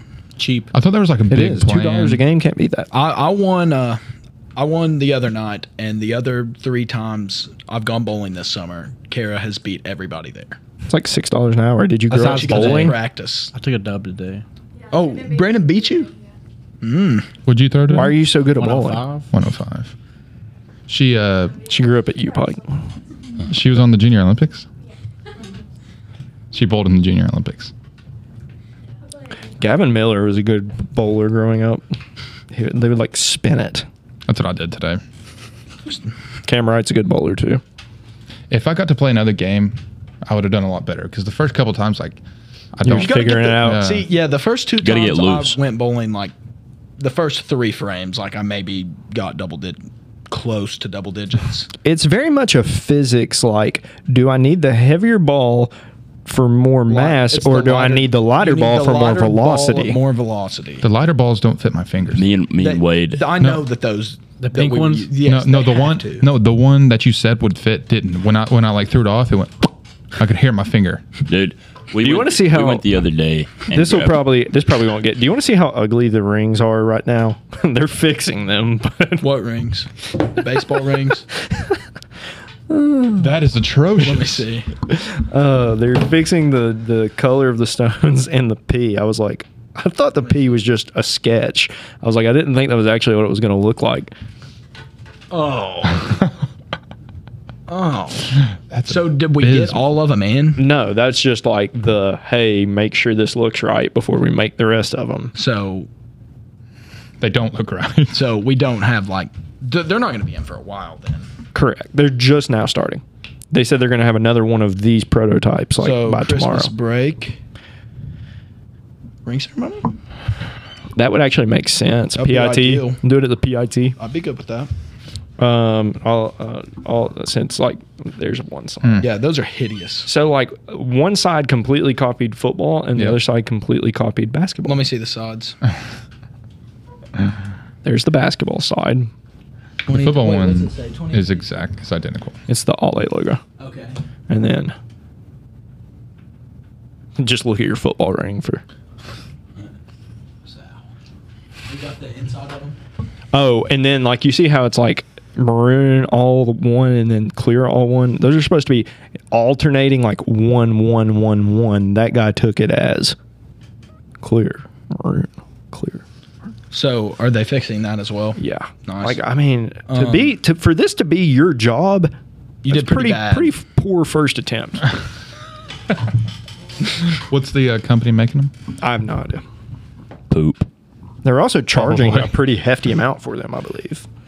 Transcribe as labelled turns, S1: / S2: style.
S1: cheap.
S2: I thought there was like a
S3: It
S2: big
S3: is two dollars
S2: plan.
S3: a game. Can't beat that.
S4: I, I won. Uh, I won the other night, and the other three times I've gone bowling this summer, Kara has beat everybody there.
S3: It's like six dollars an hour. Did you grow up
S1: sounds
S4: She comes in
S3: bowling? Why
S4: practice.
S1: I took a dub today.
S4: Oh, Brandon beat you. Mm.
S2: Would you throw to?
S3: are you so good at bowling?
S1: 105.
S2: 105. She uh
S3: She grew up at UPod.
S2: she was on the Junior Olympics. She bowled in the Junior Olympics.
S3: Gavin Miller was a good bowler growing up. He would- They would like spin it.
S2: That's what I did today.
S3: Cam Wright's a good bowler too.
S2: If I got to play another game, I would have done a lot better because the first couple times, like, I
S3: You're
S2: don't.
S4: gotta
S3: figuring
S4: get
S3: it
S4: the-
S3: out.
S2: Yeah.
S4: See, yeah, the first two
S5: Gotta get
S4: times I
S5: loose.
S4: went bowling, like the first three frames, like I maybe got double did close to double digits.
S3: It's very much a physics like, do I need the heavier ball for more mass
S4: It's
S3: or
S4: the
S3: do I
S4: lighter-
S3: need the lighter
S4: you need
S3: ball
S4: the
S3: for more
S4: lighter ball,
S3: velocity?
S4: More velocity.
S2: the lighter balls don't fit my fingers.
S5: Me and me and
S4: That-
S5: Wade.
S4: I
S2: No.
S4: know that those
S1: The
S4: that
S1: pink
S4: we-
S1: ones?
S4: Yes,
S2: no, no,
S4: they
S2: the
S4: have
S2: one,
S4: to.
S2: no, the one that you said would fit didn't. When I when I like threw it off, it went. I could hear my finger.
S5: Dude, we
S3: you
S5: went-
S3: wanna see how-
S5: we went the other day? and
S3: This will
S5: grabbed-
S3: probably this probably won't get. Do you want to see how ugly the rings are right now? They're fixing them. But
S4: What rings? Baseball rings.
S2: That is atrocious.
S4: Let me see.
S3: Uh, they're fixing the the color of the stones and the P. I was like, I thought the P was just a sketch. I was like, I didn't think that was actually what it was going to look like.
S4: Oh,
S2: That's
S4: so did we
S2: abysmal.
S4: get all of them in?
S3: No, that's just like the hey, make sure this looks right before we make the rest of them.
S4: So,
S2: They don't look right.
S4: so we don't have like th- they're not going to be in for a while then.
S3: Correct. They're just now starting. They said they're going to have another one of these prototypes like
S4: so
S3: by
S4: Christmas
S3: tomorrow.
S4: break. Ring ceremony?
S3: That would actually make sense.
S4: That'd be ideal.
S3: PIT. Do it at the PIT.
S4: I'd be good with that.
S3: Um, all, uh, all since like there's one side.
S2: Mm.
S4: Yeah, those are hideous.
S3: So like one side completely copied football and the
S2: Yeah.
S3: other side completely copied basketball.
S4: Let me see the sides.
S3: There's the basketball side.
S2: The football
S1: wait, what's
S2: one
S1: it say? 20?
S2: is exact. It's identical.
S3: It's the Ole logo.
S1: Okay.
S3: And then just look at your football ring for
S1: So we got the inside of them.
S3: Oh, and then like you see how it's like maroon all one and then clear all one. Those are supposed to be alternating like one one one one. That guy took it as clear maroon clear.
S4: So, are they fixing that as well?
S3: Yeah,
S4: Nice.
S3: Like I mean, to
S4: Um,
S3: be to for this to be your job,
S4: You
S3: that's
S4: did pretty bad.
S3: pretty f- poor first attempt.
S2: What's the uh, company making them?
S3: I have no idea.
S5: poop.
S3: They're also charging
S2: Probably.
S3: a pretty hefty amount for them, I believe.